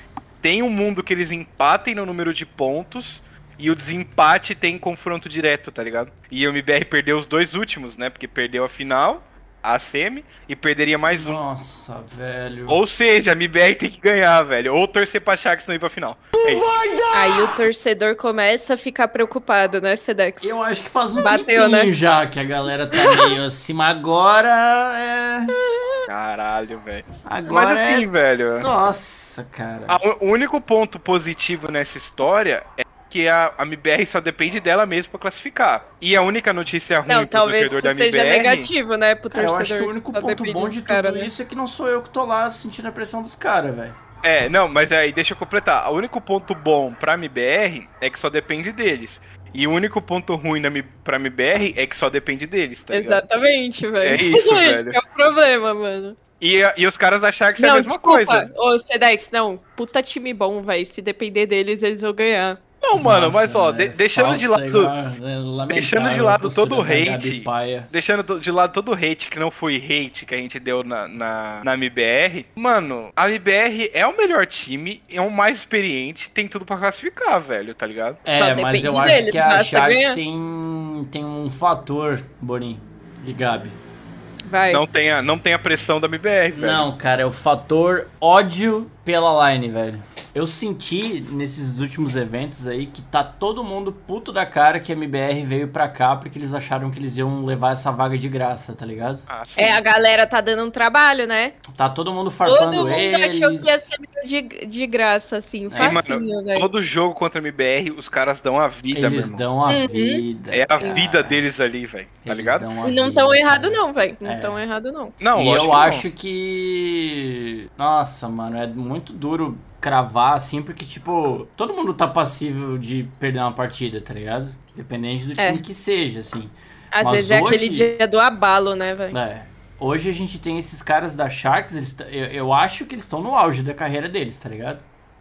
tem um mundo que eles empatem no número de pontos e o desempate tem confronto direto, tá ligado? E o MBR perdeu os dois últimos, né? Porque perdeu a final, a semi, e perderia mais um. Nossa, velho. Ou seja, a MBR tem que ganhar, velho. Ou torcer pra Sharks não ir pra final. É isso. Aí o torcedor começa a ficar preocupado, né, Sedex? Eu acho que faz um Bateu, tempinho né? já que a galera tá meio acima. Agora é. Caralho, velho. Agora Mas assim, é... velho. Nossa, cara. A- o único ponto positivo nessa história é que a, a MBR só depende dela mesma pra classificar. E a única notícia ruim Não, pro talvez torcedor isso da seja MBR. negativo, né, pro Cara, eu torcedor. acho que o único só ponto depende bom de dos tudo cara, né? isso é que não sou eu que tô lá sentindo a pressão dos caras, velho. É, não, mas aí deixa eu completar. O único ponto bom pra MBR é que só depende deles. E o único ponto ruim na, Mi- pra MBR é que só depende deles, tá ligado? Exatamente, velho. É isso, Esse velho. É o problema, mano. E, a- e os caras acharam que isso é não, a mesma desculpa. coisa. Ô, Sedex, não. Puta time bom, velho. Se depender deles, eles vão ganhar. Não, mano, Nossa, mas ó, é de- deixando de falsa, lado. é la- é deixando de lamentável lado a postura todo o da Gabi hate. Paia. Deixando do- de lado todo o hate que não foi hate que a gente deu na, na, na MBR. Mano, a MBR é o melhor time, é o mais experiente, tem tudo pra classificar, velho, tá ligado? É, mas depende tá eu acho deles, que a basta Sharks ganhar. tem, tem um fator, Bonin e Gabi. Vai. Não tem a, não tem a pressão da MBR, velho. É. Não, cara, é o fator ódio pela line, velho. Eu senti nesses últimos eventos aí que tá todo mundo puto da cara que a MBR veio pra cá porque eles acharam que eles iam levar essa vaga de graça, tá ligado? Ah, sim. É, a galera tá dando um trabalho, né? Tá todo mundo Todo farpando mundo eles. achou que ia ser meio de, de graça, assim. É, mano, facinho, velho. Todo jogo contra a MBR, os caras dão a vida, meu Eles irmão. dão a Uhum. vida. É a cara. vida deles ali, velho, tá Eles ligado? dão a E não vida, tão cara. errado, não, velho. Não É. tão errado, não. Não, e lógico eu que não. acho que. Nossa, mano, é muito duro cravar assim, porque, tipo, todo mundo tá passível de perder uma partida, tá ligado? Independente do É. time que seja, assim. Às Mas vezes é aquele hoje- dia do abalo, né, velho? É. Hoje a gente tem esses caras da Sharks, eles t- eu, eu acho que eles estão no auge da carreira deles, tá ligado?